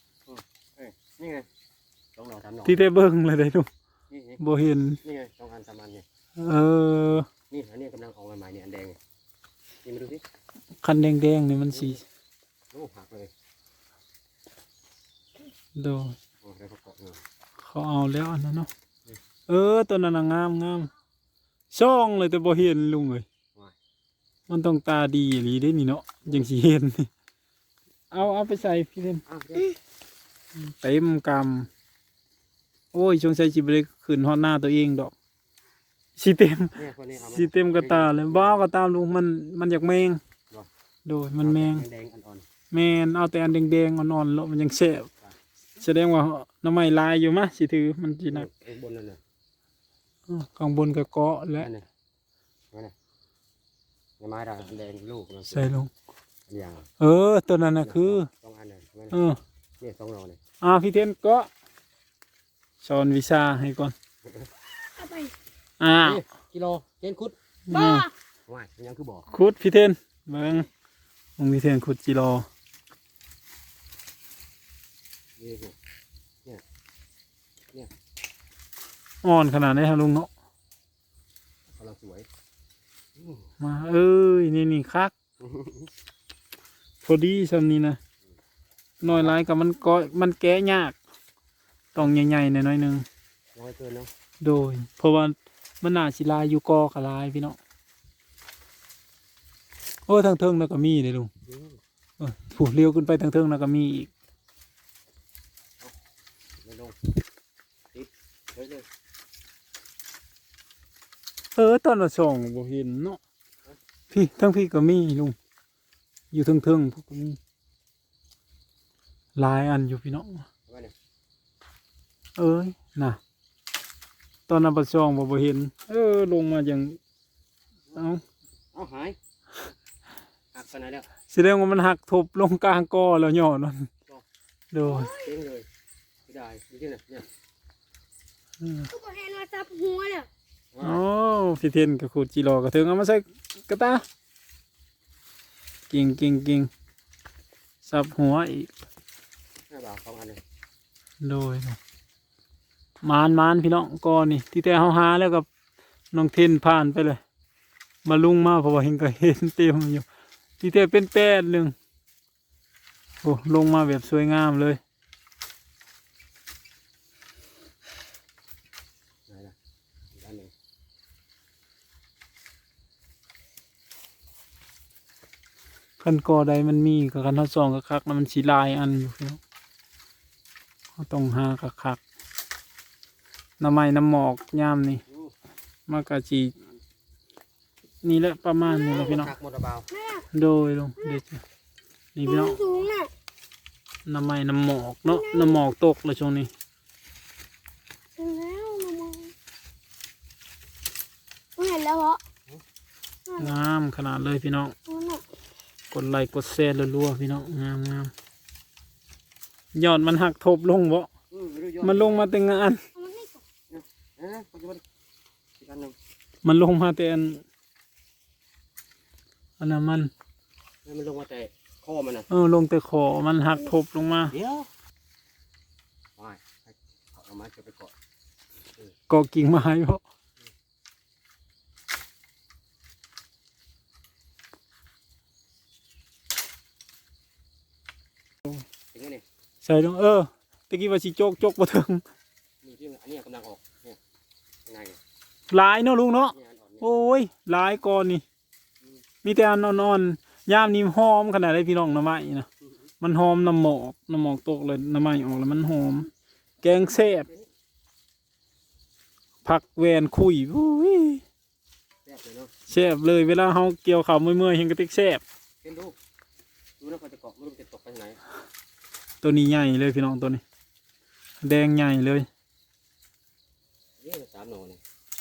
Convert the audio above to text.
เอ้ยนี่ไงสองหน่อสามหน่อที่ได้เบิ่งเลยได้ลูกนี่นี่บ่เห็น นี่ไงสองอันสามอันเนี่ยเออ นี่อันนี้กำลังออกใหม่ๆเนี่ยอันแดงเนี่ยนี่มาดูสิคันแดงๆนี่มันสีโอ้หักเลยโดยโอ้ได้เขาเกาะเงาเขาเอาแล้วอันนั้นเนาะอืมเออตัวนั้นน่ะงามงามช่องเลยแต่บ่เห็นลุงเลยว้ายมันต้องตาดีอีหลีได้นี่เนาะยังสิเห็นนี่เอาเอาไปใส่พี่เล่นอ้าวเดี๋ยวเต็มกำโอ้ยชงใส่จิบเลยขึ้นฮอดหน้าตัวเองดอกสิเต็มเนี่ยคนนี้เอาไหมสิเต็มกระตาเลยบ้าวกระตามลุงมันมันอยากแมงหรอโดยมันแมง แดงๆอ่อนแมนเอาแต่อันแดงๆอ่อนๆแล้วมันยังแซ่บแสดงว่าน้ำไม้ลายอยู่มะสิถือมันสิๆหนักเอ้ยบนนั่นน่ะอ้อข้างบนก็เกาะและนั่นน่ะนั่นน่ะในไม้ด่างอันแดงลูกมันใส่ลงอันอย่างเออตัวนั้นน่ะคือ สองอันน่ะนั่นเอน่ะอเนี่ยสองหน่อเนี่ยอ่าพี่เทนเกาะสอนวิชาให้ก่อนเอาไปอ้าวนี่กิโลเจนคุดบ้าว้ายมันยังคือบอกขุดพี่เทนเบิ่งมึงพี่เทนขุดจิโลนี่สิ อ่อนขนาดนี้ฮะลุงเนาะกำลังสวยอืมมาเอ้ย นี่นี่คัก พอดีซำนี้นะน้อยหลายกับมันก็มันแก้ยาก ต้องใหญ่ๆหน่อยๆหนึงน้อยเกินเนาะโดย เพราะว่ามันน่าสิลายอยู่กอกะลายพี่เนาะโอ้ทางเทิงแล้วก็มีเลยลุงอืมเออผูเลี้ยวขึ้นไปทางเทิงแล้วก็มีอีก ไม่ลงติด เฮ้เลยเออตอนเราส่องบ่เห็นเนาะพี่ทั้งพี่ก็มีลุงอยู่เทิงเทิงพวกก็มีหลายอันอยู่พี่นาะเอาไว้เอ้ยน่ะ ตอนนั้นประซองบ่บ่เห็น เออ ลงมาอย่างเอาเอาหายหักไปไหนแล้วแสดงว่ามันหักทบลงกลางกอแล้วย่อนั่นโดยเจ๊งเลยไม่ได้ดูที่ไหนเนี่ย ก็บอกให้เราจับหัวเลยโอ้พี่เทนกับขูดจีรอกระเทิงเอามาใส่กระตากิ่งกิ่งกิ่งสับหัวอีกห้าบาทสองอันเลยโดยเนาะมานมานพี่น้องกอนี่ที่แต่เฮาหาแล้วกับน้องเทนผ่านไปเลย มาลุงมาเพราะว่าเห็นก็เห็นเต็มอยู่ที่แต่เป็นแปดหนึ่งโอ้ลงมาแบบสวยงามเลย ไหนล่ะอีกอันหนึ่ง คันกอใดมันมีกับคันเท่าซองกับคักแล้วมันสีลายอันอยู่พี่น้องเขาต้องหาคักคักๆน้ำไม้น้ำหมอกยามนี่อู้มากะจีนี่แหละประมาณนี้แหละพี่น้องหักหมดระเบาแม่โดยลงเดี๋ยวจะนี่พี่น้องสูงน่ะน้ำไม้น้ำหมอกเนาะน้ำหมอกตกเลยช่วงนี้ถึงแล้วนะมองไม่เห็นแล้วเหรองามขนาดเลยพี่น้องนั่นน่ะ กดไลค์กดแชร์รัวๆพี่น้องงามงามยอดมันหักทบลงบ่อืมไรู้ยอดมันลงมาแต่งานเอามันให้ก่อนเออปัจจุบันอีกอันหนึ่งมันลงมาแต่อันอันนั้นมันแล้วมันลงมาแต่คอมันน่ะเออลงแต่ขอมันหักทบลงมาเดี๋ยวไปเอาเอาไม้จะไปเกาะเกาะกิ่งไม้บ่ถึงไงเนี่ย ใส่ลงเออตะกี้ว่าสิโจกโจกบ่ถึงนี่ที่อันนี้กำลังออกเนี่ยข้างในเนี่ยหลายเนาะลุงเนาะเนี่ยอันอ่อนเนี่ยโอ้ยหลายก่อนนี่มีแต่อันนอนๆยามนี้หอมขนาดได้พี่น้องหน้ำไม้นะมันหอมน้ำหมอกน้ำหมอกตกเลยน้ำไม้ออกแล้วมันหอม แกงแซ่บผักแวนคุยอุ้ยแซ่บเลยเนาะแซ่บเลยเวลาเฮาเกี่ยวข้าวเมื่อยๆเห็นกระติกแซ่บเห็นดูดูนะพอจะเกาะไม่รู้มันจะตกไปทางไหน ตัวนี้ใหญ่เลยพี่น้องตัวนี้ แดงใหญ่เลยนี่สามหน่อเนี่ย